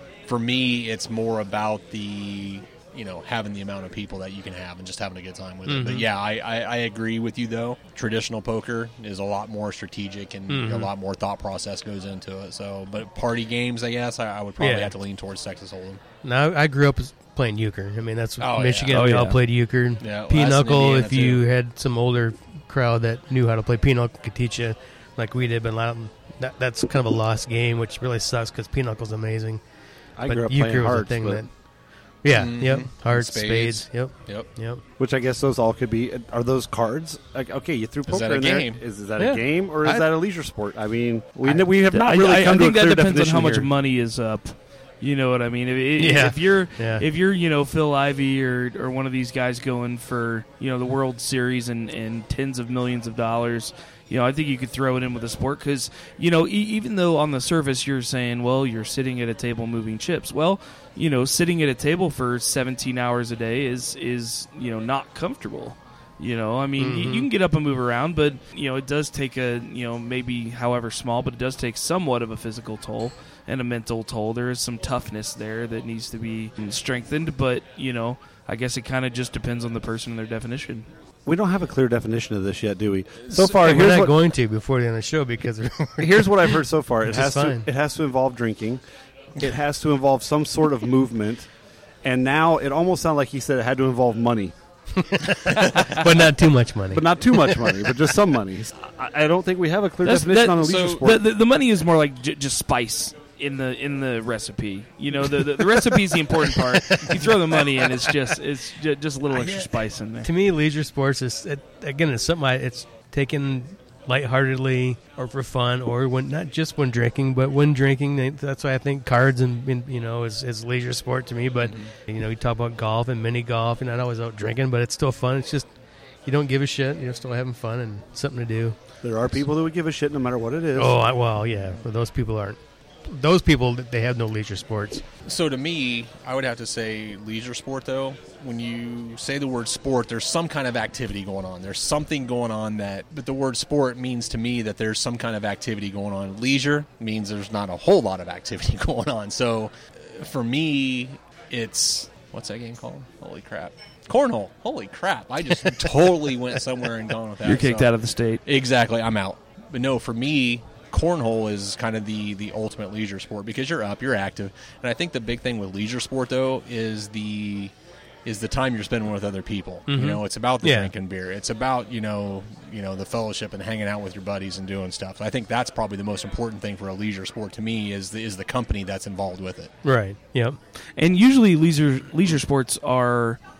for me, it's more about the you know having the amount of people that you can have and just having a good time with it. But yeah, I, I, I agree with you though. Traditional poker is a lot more strategic and a lot more thought process goes into it. So, but party games, I guess, I, I would probably Yeah. have to lean towards Texas Hold'em. Now I grew up as playing euchre. I mean, that's Oh, yeah. Michigan. Oh, we all yeah. played euchre. Yeah, well, pinochle. that's If in you Indiana, had some older crowd that knew how to play pinochle, could teach you like we did. But a lot of- that, that's kind of a lost game, which really sucks because pinocchle's amazing. I but grew up euchre playing was hearts, a thing but- that. Yeah. Yep. Hearts, spades. Mm-hmm. Spades. Yep. Yep. Yep. which I guess those all could be. Are those cards? Like, okay, you threw poker that a in game? there. Is, is that Yeah. a game or is I- that a leisure sport? I mean, we, n we have not I- really I, come I to think a that clear depends on definition how much here. money is up. You know what I mean? If, if, Yeah. if you're Yeah. if you're you know Phil Ivey or or one of these guys going for you know the World Series and and tens of millions of dollars. You know, I think you could throw it in with a sport because you know, e- even though on the surface you're saying, well, you're sitting at a table moving chips. Well, you know, sitting at a table for 17 hours a day is is you know not comfortable. You know, I mean, y- you can get up and move around, but you know, it does take a you know maybe however small, but it does take somewhat of a physical toll and a mental toll. There is some toughness there that needs to be strengthened, but you know, I guess it kind of just depends on the person and their definition. We don't have a clear definition of this yet, do we? So far, We're here's not what, going to before the end of the show because here's what I've heard so far. It Which is has to fine. it has to involve drinking. It has to involve some sort of movement. And now it almost sounded like he said it had to involve money, but not too much money. but not too much money, but just some money. I, I don't think we have a clear That's- definition that- on a leisure so- sport. The, the, the money is more like j- just spice in the in the recipe. You know, the the, the recipe is the important part. You throw the money in, it's just it's ju- just a little extra spice in there. to me, leisure sports is it, again it's something I, it's taken lightheartedly or for fun or when not just when drinking, but when drinking. they- That's why I think cards and and, you know is, is leisure sport to me. But you know, you talk about golf and mini golf. You're not always out drinking, but it's still fun. It's just you don't give a shit. You're still having fun and something to do. There are people that would give a shit no matter what it is. Oh I, well, yeah. But those people aren't. Those people they have no leisure sports. So to me, I would have to say leisure sport though. When you say the word sport, there's some kind of activity going on. There's something going on that but the word sport means to me that there's some kind of activity going on. Leisure means there's not a whole lot of activity going on. So uh, for me, it's what's that game called? Holy crap. Cornhole. Holy crap. I just totally went somewhere and gone with that. You're kicked So- out of the state. Exactly, I'm out. But no, for me, cornhole is kind of the the ultimate leisure sport because you're up, you're active, and I think the big thing with leisure sport though is the is the time you're spending with other people. Mm-hmm. You know, it's about the Yeah. drinking beer. It's about you know you know the fellowship and hanging out with your buddies and doing stuff. I think that's probably the most important thing for a leisure sport to me is the, is the company that's involved with it. Right. Yep. And usually leisure leisure sports are